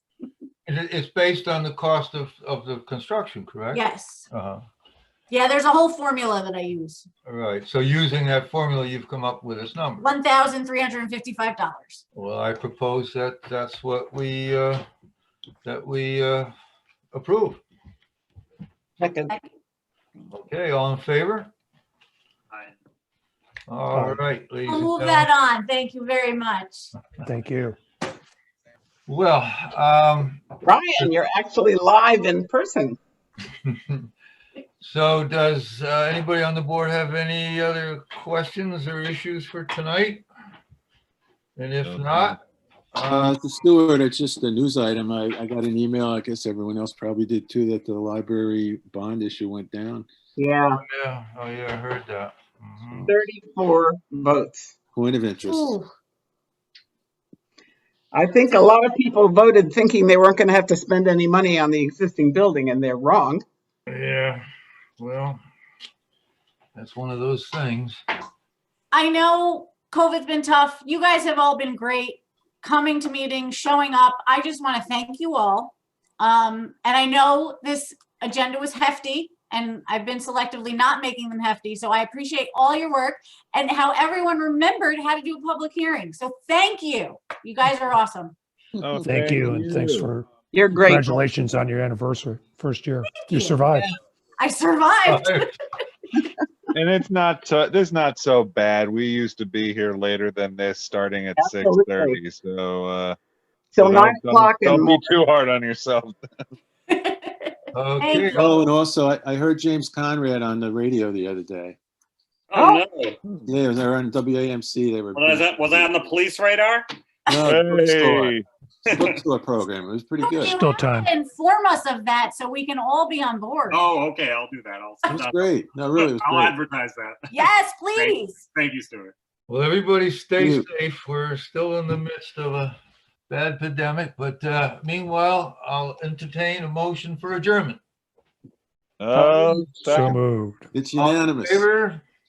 It, it- it's based on the cost of, of the construction, correct? Yes. Uh-huh, Yeah, there's a whole formula that I use, all right. So using that formula, you've come up with this number. one thousand three hundred and fifty-five dollars. Well, I propose that that's what we, uh, that we, uh, approve. Second, Okay, all in favor? Aye. All right, ladies I'll and move gentlemen. that on. Thank you very much. Thank you. Well, um, Brian, you're actually live in person. so does, uh, anybody on the board have any other questions or issues for tonight? And if not, Uh, to Stewart, it's just a news item. I, I got an email, I guess everyone else probably did too, that the library bond issue went down. Yeah, yeah, oh yeah, I heard that. Mhm. 34 votes. Point of interest. Ooh, I think a lot of people voted thinking they weren't going to have to spend any money on the existing building, and they're wrong. Yeah, well, that's one of those things. I know COVID's been tough. You guys have all been great coming to meetings, showing up. I just want to thank you all. Um, and I know this agenda was hefty and I've been selectively not making them hefty. So I appreciate all your work and how everyone remembered how to do a public hearing. So thank you. You guys are awesome. Oh, Thank you. And thanks for, You're great. congratulations on your anniversary, first year. You you. survived. I Oh, survived. And it's not, so- this is not so bad. We used to be here later than this, starting at six Absolutely. thirty, so, uh. so Till don't- 9 don't- o'clock and Don't be too hard on yourself. Okay, Oh, and also I, I heard James Conrad on the radio the other day. Oh, no. Yeah, they were on WAMC. They were. Was that, was that on the police radar? No, bookstore, Hey, bookstore program. It was pretty good. It Still time. Inform us of that so we can all be on board. Oh, okay, I'll do that. I'll, was great. No, really, it was I'll great. advertise that. Yes, please. Thank you, Stuart. well, everybody stay You. safe. We're still in the midst of a bad pandemic, but uh, meanwhile, I'll entertain a motion for adjournment. Um, So second, moved. It's All in unanimous. Favor?